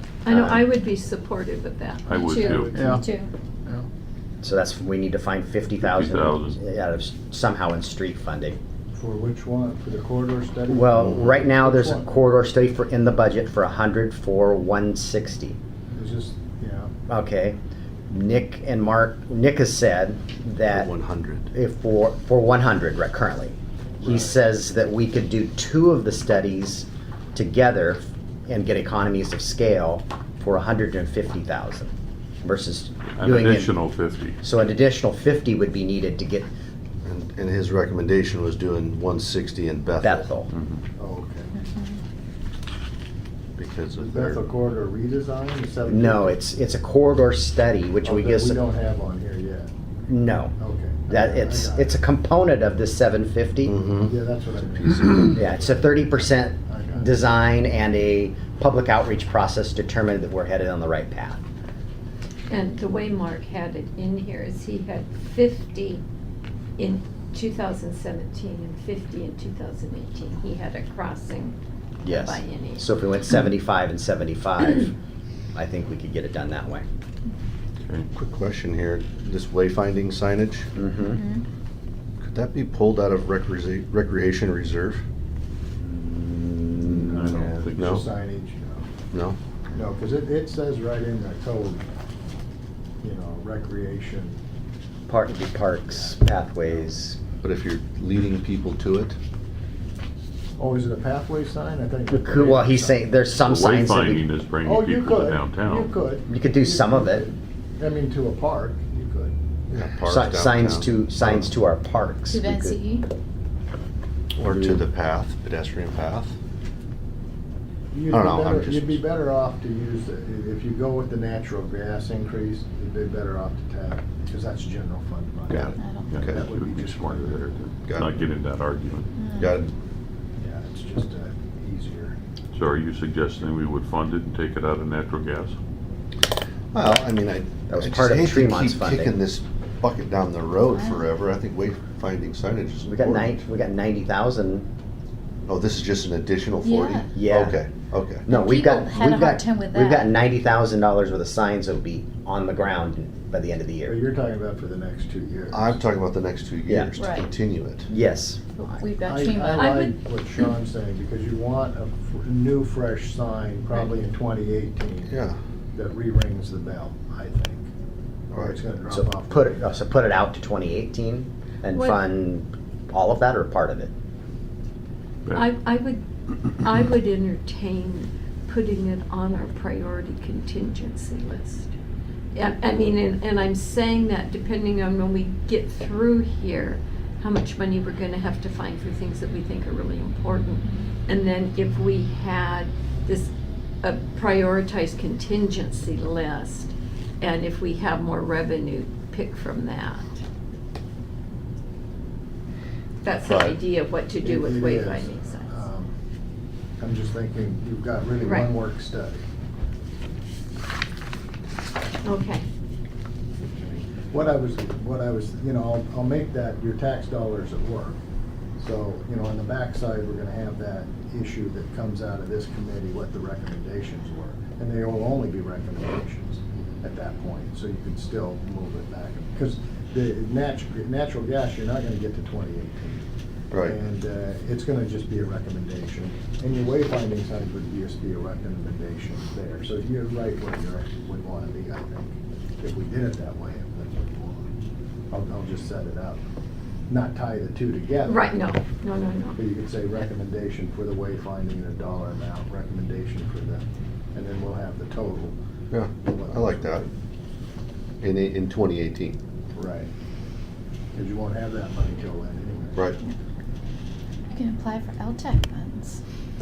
I know, Um, I would be supportive of that. I would Two. too. Yeah. Me too. So that's, we need to find fifty thousand 50,000. out of, s- somehow in street funding. For which one? For the corridor study? Well, right now, there's a Which one? corridor study for, in the budget for a hundred for one sixty. It's just, yeah. Okay, Nick and Mark, Nick has said that One hundred. if for, for one hundred right currently. He Right. says that we could do two of the studies together and get economies of scale for hundred and fifty thousand versus An doing it. additional fifty. So an additional fifty would be needed to get And, and his recommendation was doing one sixty in Bethel. Bethel. Oh, okay. Because Is of that their, the corridor redesign? Is that- No, it's, it's a corridor study, which Oh, we that guess, We don't have on here yet. no. Okay. I That, got it, I it's, got it's a it. component of the seven fifty. Mhm. Yeah, that's what I piece mean. of it. Yeah, it's a thirty percent I got it. design and a public outreach process determined that we're headed on the right path. And the way Mark had it in here is he had fifty in two thousand seventeen and fifty in two thousand eighteen. He had a crossing Yes. by any. So if we went seventy-five and seventy-five, I think we could get it done that way. Okay. Quick question here, this wayfinding signage, Mm-hmm. could that be pulled out of recre- recreation reserve? I don't think No. so. Signage, no. No? No, because it, it says right in the code, you know, recreation. Park, parks, pathways. But if you're leading people to it, Oh, is it a pathway sign? I think. it's a Well, he's sign. saying, there's some The signs that we, Wayfinding is Oh, bringing you people could, to downtown. you could. you could do some of it. I mean, to a park, you could. yeah, parks Si- Signs downtown. to, signs to our parks. To E? we could- Bensy. Or to the path, pedestrian path. You'd I be don't know, I'm better, just- you'd be better off to use, the- i- if you go with the natural gas increase, you'd be better off to tap, because that's general fund money. Got it. I don't Yeah, Okay. that would be smarter there to Got not it. get in that argument. Got it? Yeah, it's just uh, easier. So are you suggesting we would fund it and take it out of natural gas? Well, I mean, I. That was I just part of hate to Tremont's keep funding. Kicking this bucket down the road forever, I think wayfinding signage is important. We got nine, we got ninety thousand, Oh, this is just an additional forty? Yeah. Yeah. Okay, okay. no, we've got, People we've had a got. hard time with We've that. got ninety thousand dollars worth of signs that'll be on the ground by the end of the But year. you're talking about for the next two years. I'm talking about the next two Yeah. years to Right. continue it. Yes. Mm. We've got I, Tremont. I I like would- what Sean's saying, because you want a f- new, fresh sign, probably in twenty eighteen, Yeah, that re-rings the bell, I think. Or it's gonna So uh, drop off. put it, so put it out to twenty eighteen and What- fund all of that or part of it? I, I would, I Mm-hmm. would entertain putting it on our priority contingency list. Yeah, I mean, and, and I'm saying that depending on when we get through here, how much money we're gonna have to find for things that we think are really important. And then if we had this, a prioritized contingency list, and if we have more revenue, pick from that. That's the Right. idea of what to do with It- it wayfinding is. signs. Um, I'm just thinking, you've got really Right. one work study. Uh, Okay, What I was, what I was, you know, I'll, I'll make that your tax dollars at work. So, you know, on the backside, we're gonna have that issue that comes out of this committee, what the recommendations were. And they will only be recommendations at that point, so you can still move it back. Because the natural, natural gas, you're not gonna get to twenty eighteen. right. And uh, it's gonna just be a recommendation. And your wayfinding signs would just be a recommendation there. So you're right where you are- would wanna be, I think. If we did it that way, if that's what you want. I'll, I'll just set it up. Not tie the two together. right, no, no, no, But no. you could say recommendation for the wayfinding and a dollar amount, recommendation for the, and then we'll have the total. Yeah, I like that. In, in twenty eighteen, Right. Because you won't have that money till then anyway. right? You can apply for E LTAC funds.